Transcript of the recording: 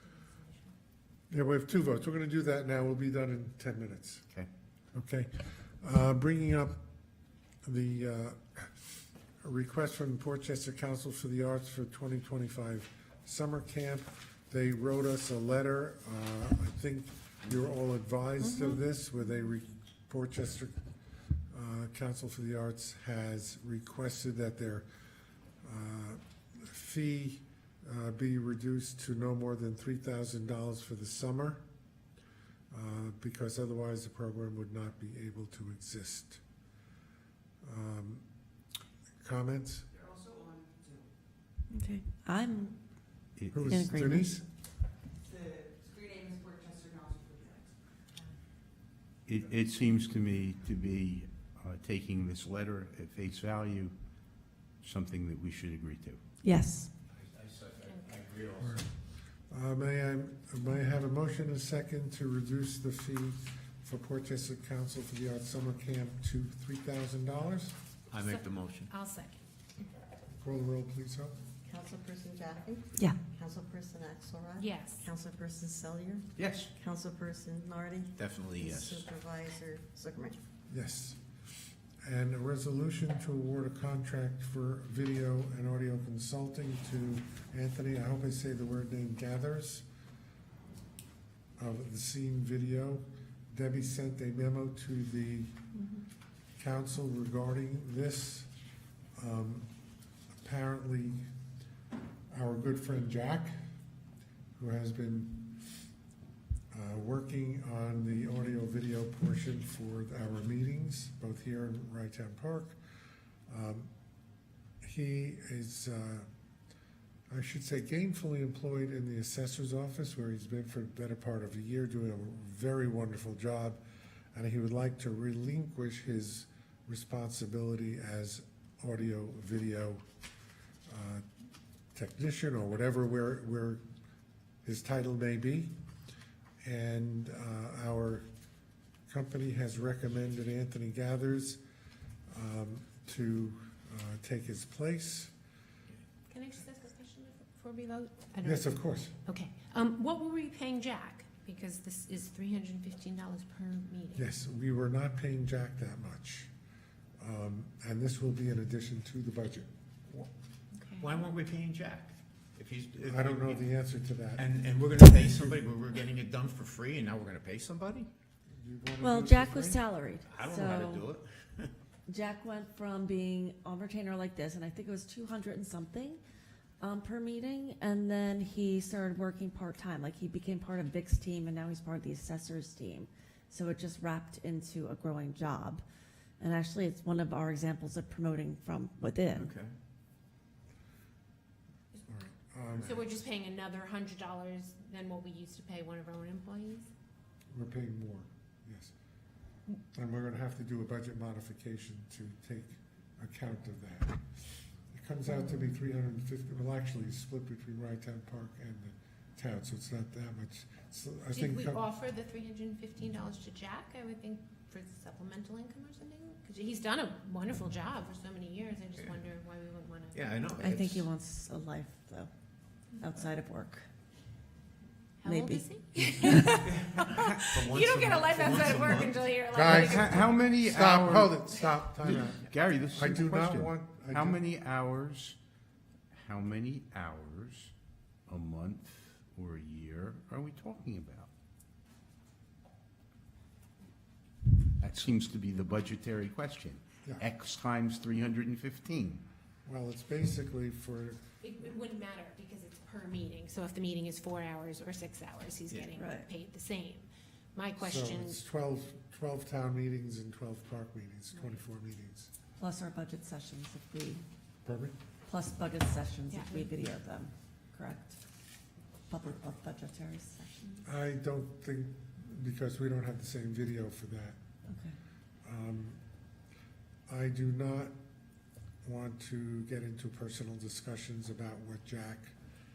yeah, we have two votes. We're going to do that now, we'll be done in 10 minutes, Okay. okay? Uh, Bringing up the uh, request from Portchester Council for the Arts for 2025 summer camp. They wrote us a letter, uh, I think you're all advised Mm-hmm. of this, where they, re- Portchester uh, Council for the Arts has requested that their uh, fee uh, be reduced to no more than three thousand dollars for the summer, uh, because otherwise the program would not be able to exist. Um, Comments? Okay, I'm, Who In was agreement. Denise? It, it seems to me to be uh, taking this letter at face value, something that we should agree to. yes. Uh, May I, may I have a motion and a second to reduce the fee for Portchester Council for the Arts Summer Camp to three thousand dollars? I make the motion. I'll second. Call the roll, please, Hope. Councilperson Jaffe? Yeah. Councilperson Axelrod? Yes. Councilperson Selyer? Yes. Councilperson Nardi? Definitely yes. Supervisor Zuckerman? Yes. And a resolution to award a contract for video and audio consulting to Anthony, I hope I say the word name, Gathers of the Scene Video. Debbie sent a memo to the council regarding this. Um, Apparently, our good friend Jack, who has been uh, working on the audio-video portion for our meetings, both here in Rytown Park. Um, He is, uh, I should say gainfully employed in the assessor's office, where he's been for the better part of a year, doing a very wonderful job, and he would like to relinquish his responsibility as audio-video uh, technician, or whatever where, where his title may be. And uh, our company has recommended Anthony Gathers um, to uh, take his place. Can I just ask a question before we vote? I don't- Yes, of course. Okay, um, what were we paying Jack? Because this is three hundred and fifteen dollars per meeting. Yes, we were not paying Jack that much. Um, And this will be in addition to the budget. Okay. Why weren't we paying Jack? If he's. if- I don't know the answer to that. And, and we're gonna pay somebody, but we're getting it done for free and now we're gonna pay somebody? You wanna do Well, it for Jack was free? salaried, Mm-hmm. I don't know how to so do it. Jack went from being on retainer like this, and I think it was two hundred and something, um, per meeting, and then he started working part-time, like he became part of Vic's team, and now he's part of the assessor's team. So it just wrapped into a growing job, and actually, it's one of our examples of promoting from within. Okay. Um, So we're just paying another hundred dollars than what we used to pay one of our own employees? We're paying more, yes. And we're gonna have to do a budget modification to take account of that. It comes out to be three hundred and fifty, well, actually, it's split between Rytown Park and the town, so it's not that much. So I Did think, we com- offer the three hundred and fifteen dollars to Jack, I would think, for supplemental income or something? Because he's done a wonderful job for so many years, I just Yeah. wonder why we wouldn't wanna. Yeah, I know. I think It's- he wants a life, though, outside of work. How old Maybe. is he? for once You don't get a month- life for once outside a of work month. until you're like. Guys, How how many hours? stop, hold it, stop, time out. Gary, this is I a do good not question. want, I How do- many hours, how many hours a month or a year are we talking about? That seems to be the budgetary question. Yeah. X times three hundred and fifteen. well, it's basically for, It, it wouldn't matter because it's per meeting, so if the meeting is four hours or six hours, he's Yeah. getting Right. paid the same. My so question, it's twelve, twelve town meetings and twelve park meetings, twenty-four meetings. Plus our budget sessions if we, Pardon me? plus budget sessions if Yeah. we video them, correct? Public bu- budgetary sessions, I don't think, because we don't have the same video for that. okay. Um, I do not want to get into personal discussions about what Jack